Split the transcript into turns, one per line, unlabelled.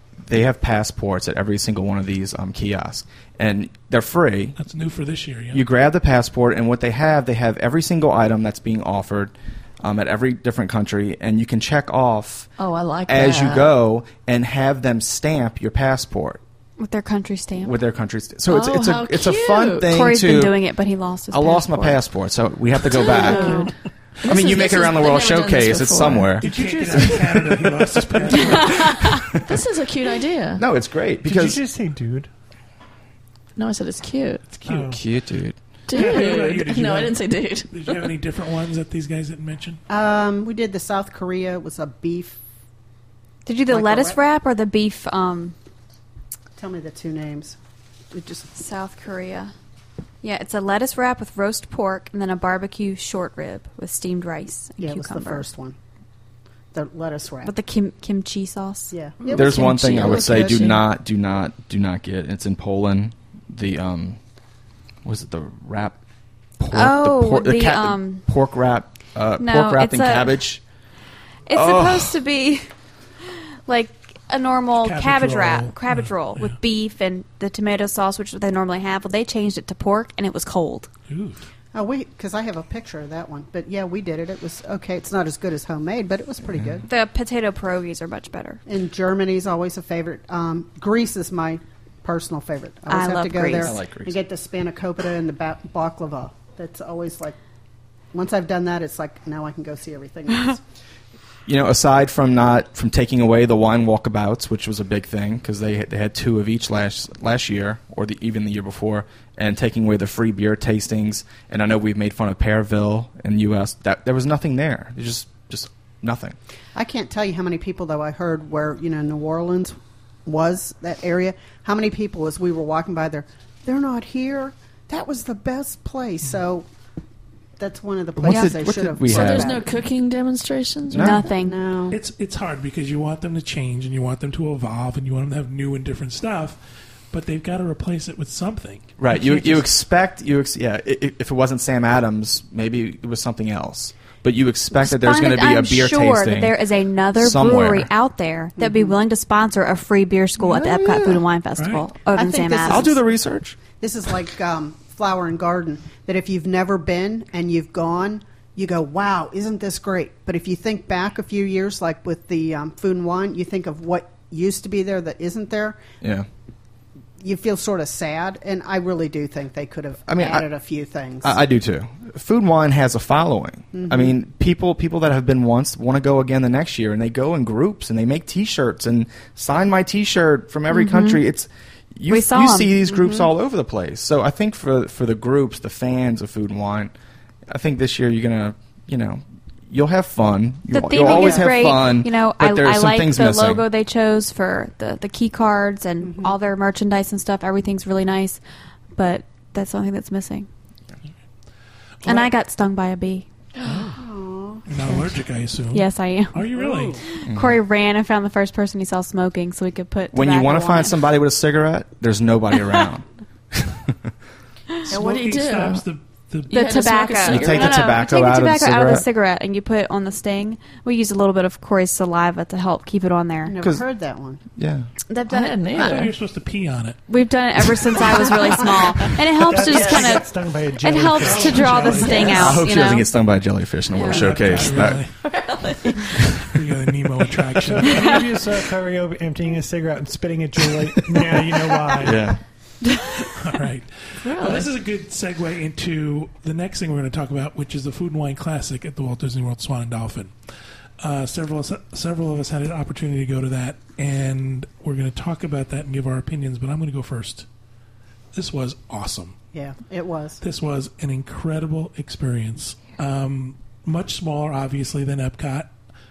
they have passports at every single one of these um, kiosks, and they're free.
That's new for this year. Yeah.
You grab the passport, and what they have, they have every single item that's being offered um, at every different country, and you can check off
Oh, I like
as you
that.
go and have them stamp your passport
With their country stamp.
with their country's. So it's
Oh,
it's a
how
it's a fun
cute.
thing
Corey's
to.
been doing it, but he lost his
I lost my
passport.
passport, so we have to go back.
Oh.
I mean,
is-
you make
this
it around
is-
the world
I've never done this
showcase. It's
before.
somewhere.
You can't get out of Canada. He lost his passport.
This is a cute idea.
No, it's great
Did you
because
just say, dude?
No, I said it's cute.
Oh.
cute, dude.
Dude.
about you? Did you
no, I
have-
didn't say dude.
Oh. Did you have any different ones that these guys didn't mention?
Oh.
Um, we did the South Korea. It was a beef.
Did you do the
Like a
lettuce
wrap?
wrap or the beef um,
Tell me the two names. It just
South Korea? Yeah, it's a lettuce wrap with roast pork and then a barbecue short rib with steamed rice and
yeah, it was
cucumber.
the first one. The lettuce wrap.
With the kim- kimchi sauce.
yeah, It
There's
was
one
kimchi.
thing I
It
would
was
say:
good.
do not, do not, do not get. It's in Poland. The um, was it the wrap? Pork,
Oh, the,
ca-
um,
pork wrap, uh,
No,
pork wrapped
it's
in
a-
cabbage.
It's
Oh.
supposed to be like a normal
Cabbage
cabbage,
roll.
wrap, cabbage
Yeah,
roll
yeah.
with beef and the tomato sauce, which they normally have. Well, they changed it to pork, and it was cold.
Ooh.
Oh, we because I have a picture of that one. But yeah, we did it. It was okay. It's not as good as homemade, but it was pretty
Mm-hmm.
good.
The potato pierogies are much better.
And Germany's always a favorite. Um, Greece is my personal favorite. I
I
always have
love
to go
Greece.
there
I
like Greece.
and get the spanakopita and the ba- baklava. That's always like. Once I've done that, it's like now I can go see everything else.
You know, aside from not from taking away the wine walkabouts, which was a big thing because they had- they had two of each last last year or the, even the year before, and taking away the free beer tastings. And I know we've made fun of Pearville in the U.S. That there was nothing there. There's just just nothing.
I can't tell you how many people though I heard where you know New Orleans was that area. How many people as we were walking by there? They're not here. That was the best place. So that's one of the
What
places
did-
they
what
should
did
have.
we
So
have?
there's
Yeah.
no cooking demonstrations.
No.
Nothing.
no.
It's it's hard because you want them to change and you want them to evolve and you want them to have new and different stuff, but they've got to replace it with something.
Right. You
can't
you
just-
expect you ex- yeah. i- i- If it wasn't Sam Adams, maybe it was something else. But you expect that there's going to be
I'm
a beer
sure
tasting.
that there is another
somewhere.
brewery out there that'd
Mm-hmm.
be willing to sponsor a free beer school at the Epcot Food and Wine Festival
Right.
other
I
than
think
Sam
this is-
Adams.
I'll do the research.
This is like um, Flower and Garden, that if you've never been and you've gone, you go, wow, isn't this great? But if you think back a few years, like with the um, food and wine, you think of what used to be there that isn't there,
Yeah.
you feel sort of sad. And I really do think they could have
I mean, I-
added a few things.
I, I do too. Food and wine has a following.
Mm-hmm.
I mean, people people that have been once want to go again the next year, and they go in groups and they make T-shirts and sign my T-shirt from every country. It's you,
Mm-hmm. We saw Mm-hmm.
you
'em.
see these groups all over the place. So I think for for the groups, the fans of food and wine, I think this year you're gonna you know you'll have fun.
the
You'll,
theming
you'll always
is
have
great.
fun.
you know,
but
I,
there's
I
some
like
things
the
missing.
logo they chose for the, the key cards and
Mm-hmm.
all their merchandise and stuff. Everything's really nice, but that's the only thing that's missing. And
Well-
I got stung by a bee.
You're not allergic, I
Mm.
assume.
Yes, I am.
Are you really?
Corey ran and found the first person he saw smoking, so we could put.
when you
tobacco
want to
on
find
it.
somebody with a cigarette, there's nobody around.
what do you
Smoking
do?
Stops the the
the
You had to smoke a
tobacco.
cigarette. You
take the tobacco
you take
out of
the
the
tobacco out of the
cigarette.
cigarette and you put it on the sting. We use a little bit of Corey's saliva to help keep it on there.
I never
'Cause-
heard that one.
Yeah.
They've
I
done
didn't
it.
So you're
either.
supposed to pee on it.
We've done it ever since I was really small, and it helps to just
Yes.
kind
Get
of.
stung by a
It
jellyfish.
helps to draw the sting
I
out.
hope
You
she doesn't
know,
get stung by a jellyfish in the World Showcase. That,
Really. You got a Nemo
So
attraction.
if any of you saw Cario emptying a cigarette and spitting at Julie, now you know why.
yeah.
All right. Well, this is a good segue into the next thing we're going to talk about, which is the Food and Wine Classic at the Walt Disney World Swan and Dolphin. Uh, several us- several of us had an opportunity to go to that, and we're going to talk about that and give our opinions. But I'm going to go first. This was awesome.
Yeah, it was.
This was an incredible experience. Um, much smaller, obviously, than Epcot.